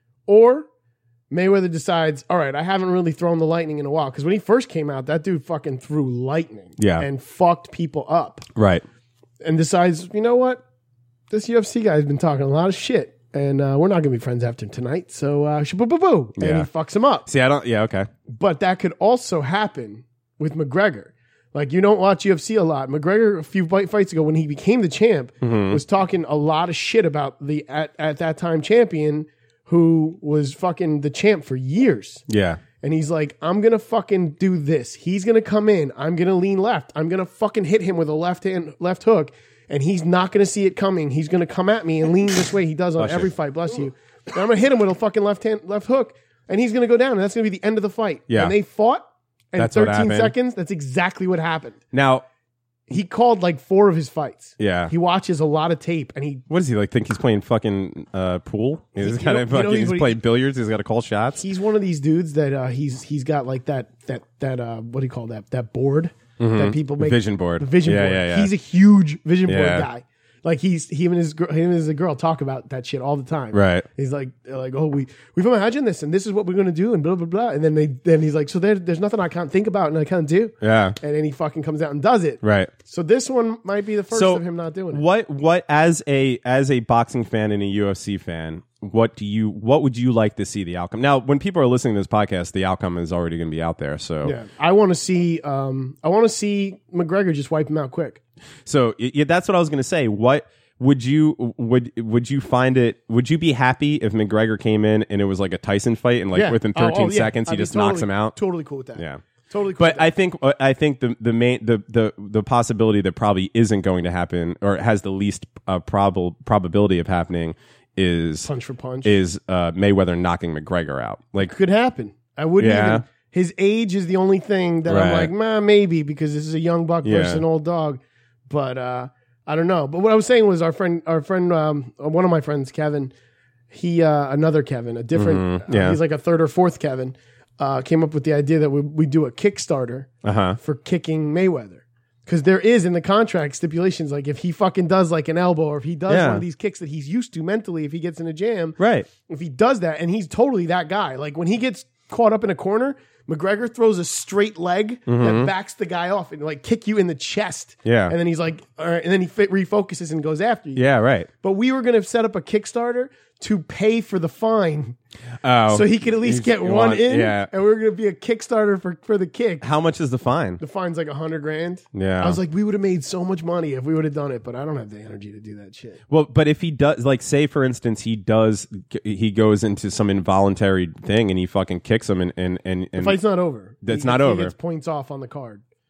or Mayweather decides, all right, I haven't really thrown the lightning in a while because when he first came out, that dude fucking threw lightning, Yeah. and fucked people up, Right. and decides, you know what, this UFC guy's been talking a lot of shit, and uh, we're not gonna be friends after tonight, so uh, boo boo boo, and Yeah. he fucks him up. See, I don't Yeah, okay. But that could also happen with McGregor. Like you don't watch UFC a lot. McGregor a few fight- fights ago when he became the champ was talking a lot of shit about the at, at that time champion who was fucking the champ for years. Yeah. And he's like, I'm gonna fucking do this. He's gonna come in. I'm gonna lean left. I'm gonna fucking hit him with a left hand, left hook, and he's not gonna see it coming. He's gonna come at me and lean this way. He does on Bless every you. fight. Bless you. And I'm gonna hit him with a fucking left hand, left hook, and he's gonna go down. And that's gonna be the end of the fight. Yeah. And they fought. And That's what 13 happened. seconds. That's exactly what happened. Now, He called like four of his fights. Yeah. He watches a lot of tape, and he what does he like? Think he's playing fucking uh, pool? He's you got know- to you know fucking. he's He's what he- playing billiards. He's got to call shots. he's one of these dudes that uh, he's he's got like that that that uh, what do you call that that board that people make Mm-hmm. Vision board. The vision Yeah, board. yeah, yeah. He's a huge vision Yeah. board guy. Like he's he and his gr- him and his girl talk about that shit all the time. Right. He's like they're like oh we we've imagined this and this is what we're gonna do and blah blah blah and then they then he's like so there, there's nothing I can't think about and I can't do. Yeah. And then he fucking comes out and does it. Right. So this one might be the first so of him not doing it. what what as a as a boxing fan and a UFC fan, what do you what would you like to see the outcome? Now, when people are listening to this podcast, the outcome is already going to be out there. So Yeah. I want to see um I want to see McGregor just wipe him out quick. So y- yeah, that's what I was going to say. What would you would would you find it? Would you be happy if McGregor came in and it was like a Tyson fight and like Yeah. within Oh, oh, 13 yeah. seconds he I'd be just knocks totally- him out? Totally cool with that. Yeah. Totally cool. with But that. I think uh, I think the the main the, the the possibility that probably isn't going to happen or has the least uh, probable probability of happening is punch for punch. is uh, Mayweather knocking McGregor out. Like could happen. I wouldn't Yeah. even. His age is the only thing that I'm Right. like, nah, maybe because this is a young buck versus Yeah. an old dog. But uh, I don't know. But what I was saying was our friend, our friend, um, one of my friends, Kevin. He uh, another Kevin, a different. Mhm. Yeah. uh, he's like a third or fourth Kevin. Uh, came up with the idea that we we do a Kickstarter uh huh. for kicking Mayweather. Because there is in the contract stipulations, like if he fucking does like an elbow or if he does Yeah. one of these kicks that he's used to mentally, if he gets in a jam, Right. if he does that, and he's totally that guy. Like when he gets caught up in a corner, McGregor throws a straight leg that backs the guy off and like kick you in the chest. Mm-hmm. Yeah. and then he's like, all right, and then he fit, refocuses and goes after you. Yeah. Right. But we were gonna set up a Kickstarter to pay for the fine, Oh, so he could at he's- least get you one want- in. Yeah. and we are gonna be a Kickstarter for for the kick. How much is the fine? The fine's like a hundred grand. Yeah. I was like, we would have made so much money if we would have done it, but I don't have the energy to do that shit. Well, but if he does, like, say for instance, he does, he goes into some involuntary thing and he fucking kicks him, and and and, The and fight's not over. That's He- not he over. Gets points off on the card.